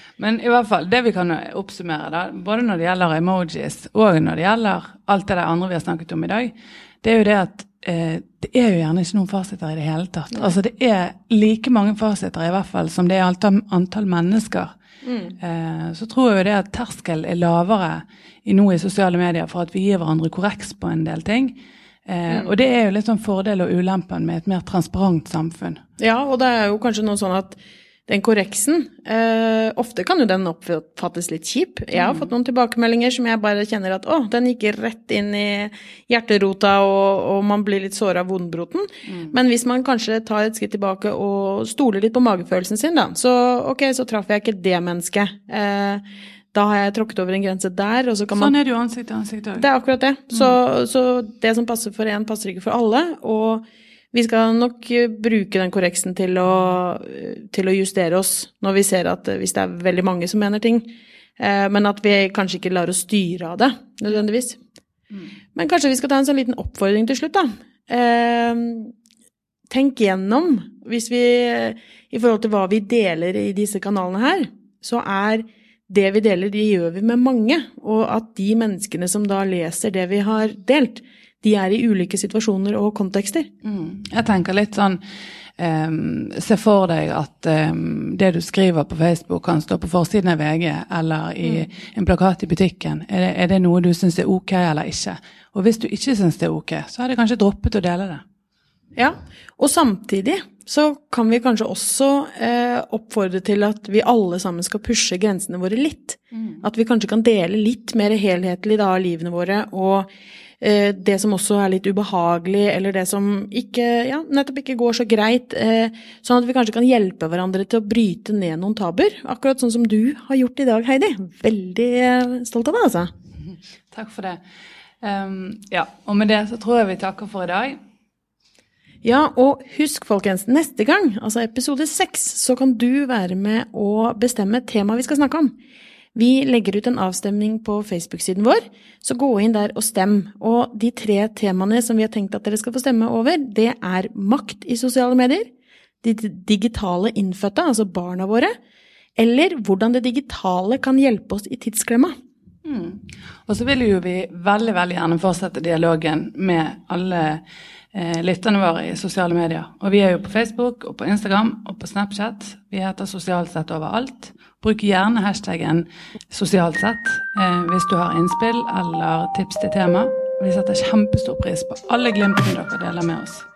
Men i hvert fall, det vi kan oppsummere, da, både når det gjelder emojis og når det gjelder alt det der andre vi har snakket om i dag, det er jo det at eh, det er jo gjerne ikke noen fasiter i det hele tatt. Altså Det er like mange fasiter i hvert fall som det er antall, antall mennesker. Mm. Eh, så tror jeg jo det at terskel er lavere i nå i sosiale medier for at vi gir hverandre korreks på en del ting. Eh, mm. Og det er jo litt sånn fordel og ulempen med et mer transparent samfunn. Ja, og det er jo kanskje noe sånn at den korreksen eh, Ofte kan jo den oppfattes litt kjip. Jeg har mm. fått noen tilbakemeldinger som jeg bare kjenner at å, den gikk rett inn i hjerterota, og, og man blir litt såra av vondbroten. Mm. Men hvis man kanskje tar et skritt tilbake og stoler litt på magefølelsen sin, da, så ok, så traff jeg ikke det mennesket. Eh, da har jeg tråkket over en grense der. Og så kan man sånn er det jo ansikt til ansikt òg. Det er akkurat det. Så, mm. så, det som passer for én, passer ikke for alle. Og vi skal nok bruke den korreksen til å, til å justere oss når vi ser at hvis det er veldig mange som mener ting. Eh, men at vi kanskje ikke lar oss styre av det, nødvendigvis. Mm. Men kanskje vi skal ta en sånn liten oppfordring til slutt, da. Eh, tenk gjennom, hvis vi I forhold til hva vi deler i disse kanalene her, så er det vi deler, det gjør vi med mange, og at de menneskene som da leser det vi har delt, de er i ulike situasjoner og kontekster. Mm. Jeg tenker litt sånn um, Se for deg at um, det du skriver på Facebook kan stå på forsiden av VG eller i mm. en plakat i butikken. Er det, er det noe du syns er ok eller ikke? Og hvis du ikke syns det er ok, så har de kanskje droppet å dele det. Ja, og samtidig så kan vi kanskje også eh, oppfordre til at vi alle sammen skal pushe grensene våre litt. Mm. At vi kanskje kan dele litt mer helhetlig da av livene våre, og det som også er litt ubehagelig, eller det som ikke, ja, nettopp ikke går så greit. Eh, sånn at vi kanskje kan hjelpe hverandre til å bryte ned noen tabuer. Akkurat sånn som du har gjort i dag, Heidi. Veldig eh, stolt av deg, altså. Takk for det. Um, ja, og med det så tror jeg vi takker for i dag. Ja, og husk folkens, neste gang, altså episode seks, så kan du være med å bestemme temaet vi skal snakke om. Vi legger ut en avstemning på Facebook-siden vår, så gå inn der og stem. Og de tre temaene som vi har tenkt at dere skal få stemme over, det er makt i sosiale medier, de digitale innfødte, altså barna våre, eller hvordan det digitale kan hjelpe oss i tidsklemma. Mm. Og så vil jo vi veldig, veldig gjerne fortsette dialogen med alle eh, lytterne våre i sosiale medier. Og vi er jo på Facebook og på Instagram og på Snapchat. Vi heter Sosialt sett overalt. Bruk gjerne hashtaggen sosialt sett eh, hvis du har innspill eller tips til tema. Vi setter kjempestor pris på alle glimtene dere deler med oss.